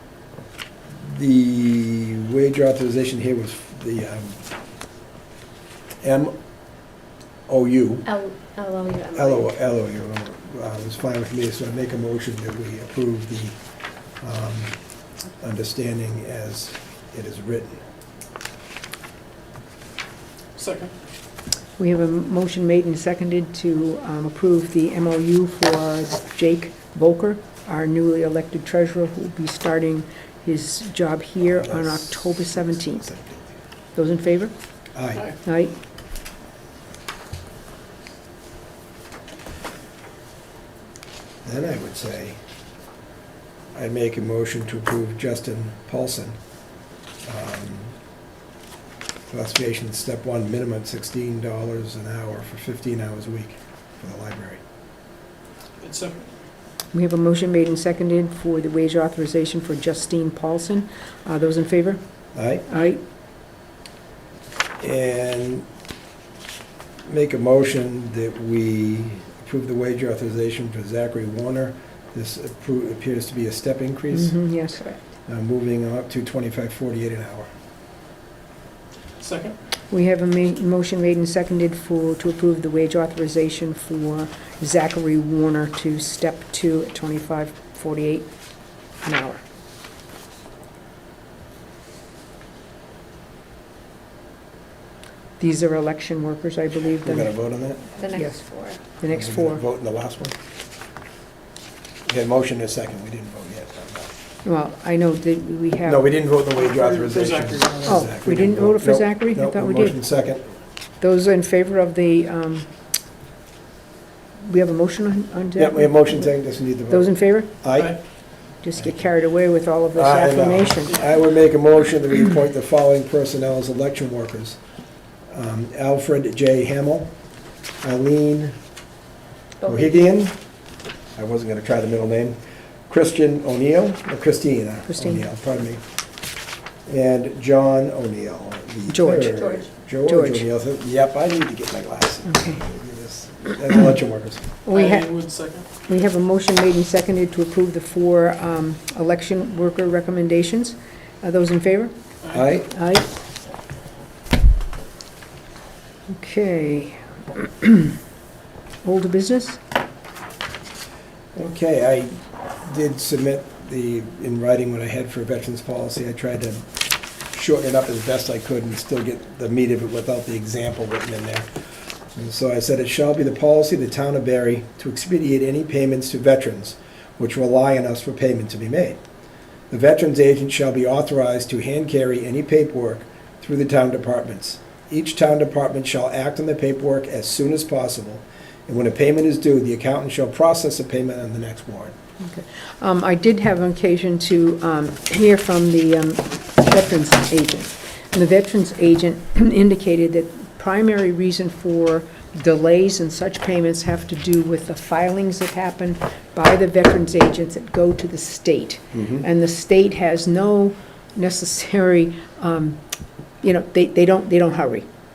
The wage authorization here was the um, MOU, L, L O U M. LO LOU, uh, was fine with me, so I make a motion that we approve the um, understanding as it is written. Second. We have a motion made and seconded to um, approve the MOU for Jake Volker, our newly elected treasurer, who will be starting his job here on October 17th. Those in favor? Aye. Aye. Then I would say, I make a motion to approve Justin Paulson. um, Classification step one, minimum sixteen dollars an hour for fifteen hours a week for the library. And second. We have a motion made and seconded for the wage authorization for Justine Paulson. Uh, Those in favor? All right, Aye. and make a motion that we approve the wage authorization for Zachary Warner. This appro- appears to be a step increase, Mhm, Yes. uh, moving up to twenty-five forty-eight an hour. Second. We have a ma- motion made and seconded for, to approve the wage authorization for Zachary Warner to step two at twenty-five forty-eight an hour. These are election workers, I believe, We're gonna the, vote on that? The Yes. next four. the next We didn't four. Vote in the last one? We had a motion in a second, we didn't vote yet. Well, I know that we have. No, we didn't vote in the wage For- for authorization. Zachary. Oh, Zach, we didn't vote for Nope, Zachary? I nope, thought we motion did. second. Those in favor of the, um, we have a motion on, on Zachary? Yeah, we have motion second, just need the Those vote. in favor? Aye. just get carried away with all of this Aye, I know. affirmation. I would make a motion that we appoint the following personnel as election workers. Um, Alfred J. Hamel, Eileen Mohegan, I wasn't gonna try the middle name, Christian O'Neill, or Christina Christine. O'Neill, pardon me, and John O'Neill. the George. third. George. George George. O'Neill, so- yep, I need to get my glasses. Okay. That's election workers. We Eileen have, Wood, second. we have a motion made and seconded to approve the four um, election worker recommendations. Are those in favor? All right, Aye. Okay. Old business? okay, I did submit the, in writing what I had for veterans policy, I tried to shorten it up as best I could and still get the meat of it without the example written in there. And so I said, it shall be the policy of the town of Barry to expedite any payments to veterans which rely on us for payment to be made. The veterans agent shall be authorized to hand carry any paperwork through the town departments. Each town department shall act on the paperwork as soon as possible, and when a payment is due, the accountant shall process the payment on the next warrant. Um, I did have an occasion to um, hear from the um, veterans agent. And the veterans agent indicated that primary reason for delays in such payments have to do with the filings that happen by the veterans agents that go to the state. And the state has no necessary, um, you know, they, they don't, they don't hurry.